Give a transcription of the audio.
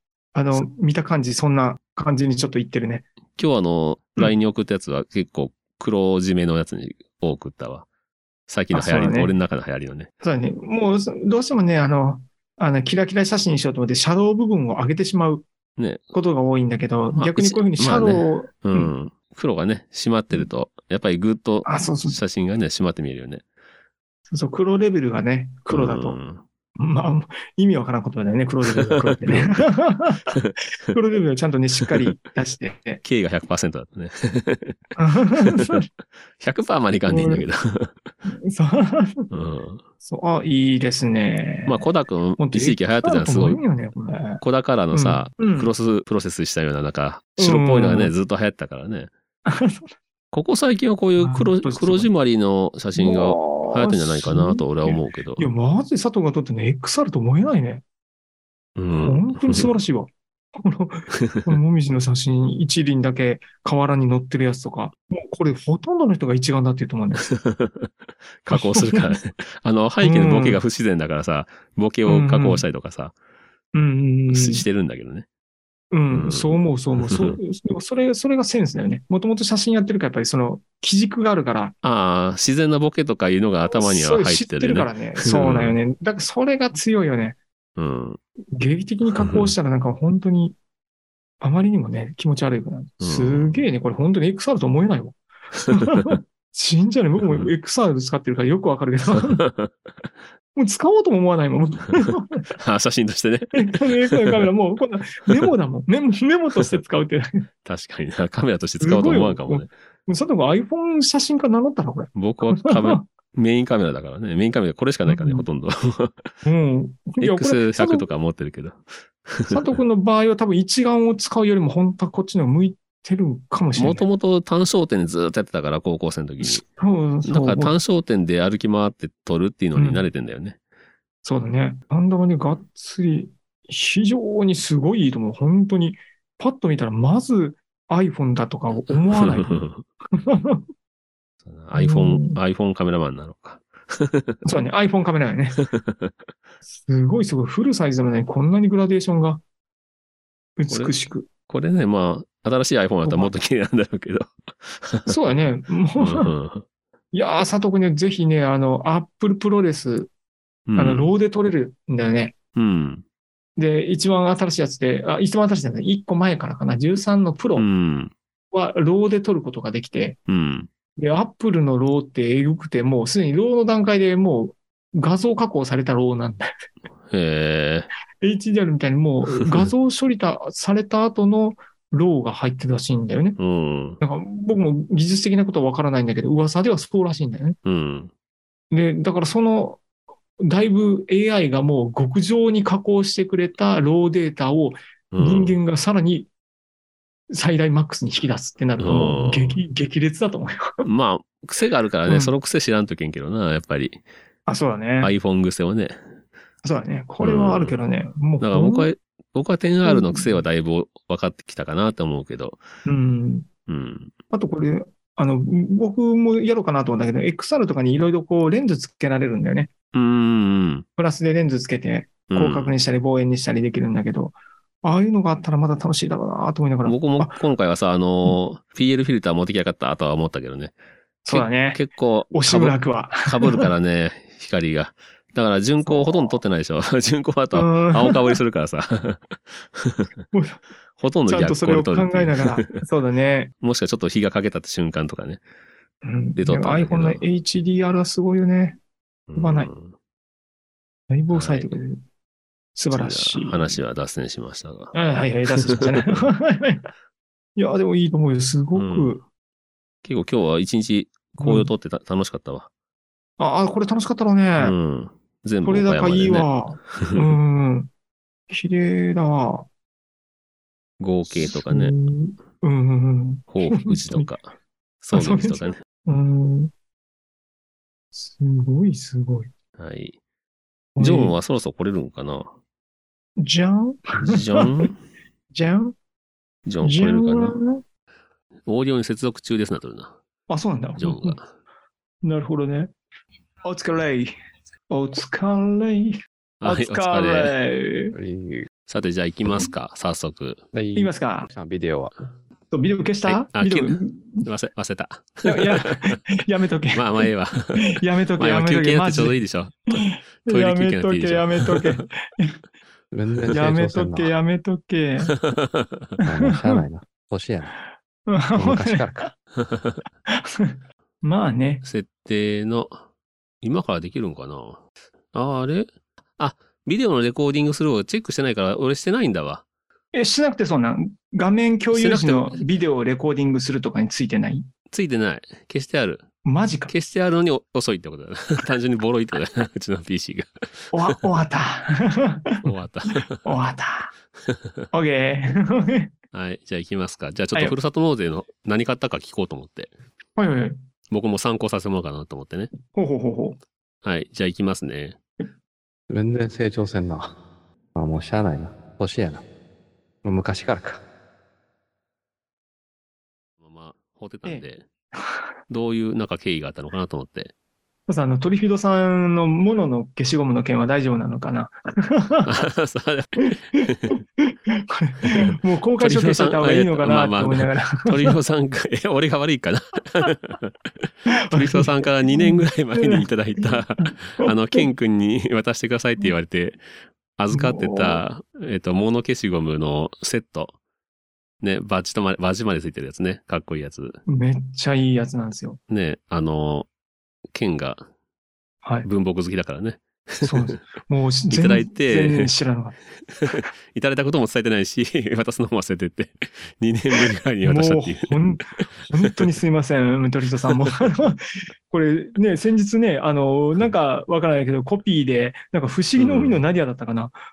あの、見た感じ、そんな感じにちょっと言ってるね。今日あの、LINE に送ったやつは結構黒締めのやつに送ったわ。最近の流行りの、ね、俺の中の流行りのね。そうだね。もう、どうしてもね、あの、あの、キラキラ写真にしようと思って、シャドウ部分を上げてしまうことが多いんだけど、ね、逆にこういうふうにシャドウを、ね、うん。黒がね、締まってると、やっぱりぐっと写真がね、締まって見えるよね。そう、黒レベルがね、黒だと。まあ、意味わからんことだよね、黒デビ ュー黒ってね。黒デビューをちゃんとね、しっかり出して て。 K が100%だった ね。100%までいかんでいいんだけど。そう。うんそう、あ、いいですね。まあ、コダ君、一時期流行ったじゃん、すごい。コダからのさ、うんうんクロスプロセスしたような、なんか、白っぽいのがうね、んずっと流行ったから ね。ここ最近はこういうあ黒本当ですか黒締まりの写真が流行ってんじゃないかなと俺はうわ思うけどあ。すごい。いや、マジで佐藤が撮ってね、XR と思えないね。うん。本当に素晴らしいわ。この、このもみじの写真、一輪だけ河原に乗ってるやつとか、もうこれほとんどの人が一眼だって言うと思うん です 加工する からね。あの、背景のボケが不自然だからさ、ボケを加工したりとかさ、うんうんうん。ししてるんだけどね。うん、うんそう思 う、そう思う。そううでもそれ、それがセンスだよね。もともと写真やってるから、やっぱりその、基軸があるから。ああ、自然なボケとかいうのが頭には入ってるそう知ってるかよね。ら ね。そうだよね。だからそれが強いよね。うん。 劇的に加工したらなんか本当に、あまりにもね、気持ち悪いから。うんすげえね、これ本当に XR と思 えないわ。死んじゃね僕も XR 使ってるからよくわか るけど、もう使おうとも思わないもん。あ写真としてね。 XR カメラもうこんなメモだもん。メモメモとして 使うって。も確かにな。カメラとして使おうと思わんかもね。う佐藤君 iPhone 写真家名乗ったらこれ。僕はカメ ラ、メインカメラだからね。メインカメラこれしかないからね、うんほとんど。うん。いや、これ、佐 X100 藤とか持ってるけど。佐藤君の場合は多分一眼を使うよりも本当はこっちの方が向いてるかもしれない。もともと単焦点でずっとやってたから、高校生の時に。そうそうだから単焦点で歩き回って撮るっていうのに慣れてんだよね。そうだね。バンダムね、がっつり、非常にすごいいいと思う。本当に。パッと見たら、まず iPhone だとか思わ ない。そうだな iPhone、iPhone カメラマンなのか。そうだね。iPhone カメラだよね。すごいすごい。フルサイズなのに、こんなにグラデーションが美しく。これね、まあ、新しい iPhone だったらもっと綺麗なんだろう けど。そうだね。もうう、んいやー、佐藤君ね、ぜひね、あの、Apple Pro レス、うあんの、ローで撮れるんだよね。うん。で、一番新しいやつで、あ、一番新しいやつね、一個前からかな。13のプロうん。は、ローで撮ることができて、うん。で、アップルのローってえぐくて、もうすでにローの段階でもう画像加工されたローなんだ。 へえ。 HDR みたいにもう画像処理たされた後のローが入ってるらしいんだよね。うん。なんか僕も技術的なことはわからないんだけど、噂ではそうらしいんだよね。うん。で、だからその、だいぶ AI がもう極上に加工してくれたローデータをうん人間がさらに最大マックスに引き出すってなるともう激、激烈だと思うよ。まあ、癖があるからね、うんその癖知らんといけんけどな、やっぱり。あ、そうだね iPhone 癖をね。そうだね。これはあるけどね。もうだから僕は、僕は 10R の癖はだいぶ分かってきたかなと思うけど。うん。うん。あとこれ、あの、僕もやろうかなと思うんだけど、XR とかにいろいろこうレンズつけられるんだよね。うん。プラスでレンズつけて、うん広角にしたり望遠にしたりできるんだけど、ああいうのがあったらまだ楽しいだろうなと思いながら。僕もあ今回はさ、あのー、PL フィルター持ってきやがったとは思ったけどね。そうだね。結構、押しかぶむらくは。かぶるから ね、光が。だから、巡光ほとんど撮ってないでしょ。 巡光はあうと、ん青かぶりするから さもう。ほとんちどゃんと逆それ光をで撮考るっていえうながら。そうだね。もしくはちょっと日がかけたって瞬間とかね。うん、で撮ったんだけ iPhone どの HDR はすごいよね。飛ばないだいぶ抑えてくれる。素晴らしい。話は脱線しましたが。はいはいはい、出すしかない。いや、でもいいと思うよ。すごく。うん結構今日は一日紅葉撮ってた、楽しかったわ。ああ、これ楽しかったろううね。ん。全部これだかいい岡山でね。わ。うん。 綺麗だわ。合計とかねう、んうん宝福寺 とか、そうめん寺とかね。うん。うん。すごいすごい。はい。ジョンはそろそろ来れるんかなじゃんジョ ンじゃんジョンじ来ゃれんるかなオーディオに接続中ですな、とるな。あ、そうなんだ。ジョンが。なるほどね。お疲れ。お疲れ。 おはい疲。れ。はいさて、じゃあ行きますか、早速。はい。言いますか。ビデオは。そうビデオ消したえあビデオ。消忘れ、忘れた。やや やめとけ。まあまあええ わ。やめとまけ。あや今め休憩とけ。やっマてちょジうどでいいでしょ。トイレや休憩めやってといいでけ、しょや。めとけ。全然やめ成長せとんなけ、やめと け。あもうしゃ あないな。年やな。 昔からか。まあね。設定の、今からできるんかなあれあ、ビデオのレコーディングするをチェックしてないから、俺してないんだわ。え、しなくてそんなん、画面共有時のビデオをレコーディングするとかについてないついてない。消してある。マジか。消してあるのに遅いってことだ。 単純にボロいってこと だ。うちの PC が。おわ、終わった。 終わった。終わった。オッケー。 はい。じゃあ行きますか。じゃあちょっはといふるさと納税の何買ったか聞こうと思って。はいはいはい。僕も参考させてもらおうかなと思ってね。ほうほうほうほはい。じゃあ行きますね。全然成長せんな。まあもうしゃあないな。年やな。もう昔からか。まあまあ、放ってたんで、どういうなんか経緯があったのかなと思 って。う。さん、あの、トリフィドさんのモノの消しゴムの件は大丈夫なのかなあそれ もう公開処刑しといた方がいいのかなと思いながら。鳥野さんか、え、俺が悪い かな鳥野さんから2年ぐらい前にいただいた、あ の、ケン君に渡してくださいって言われて、預かってた、えっ、と、モノ消しゴムのセット。ね、バッジとまで、バッジまでついてるやつね。かっこいいやつ。めっちゃいいやつなんですよ。ね、あの、ケンがはい。文房具好きだからね。そうです。もうし、 いただいて全然知らなかっいただいたことも伝えてないし、 渡すのも忘れてて、2年ぶりぐらいにた。渡したもうっていう。ほん、本当にすいません、 トリフィドさんも。あのこれね、先日ね、あの、なんかわからないけど、コピーで、なんか不思議の海のナディアだったかな。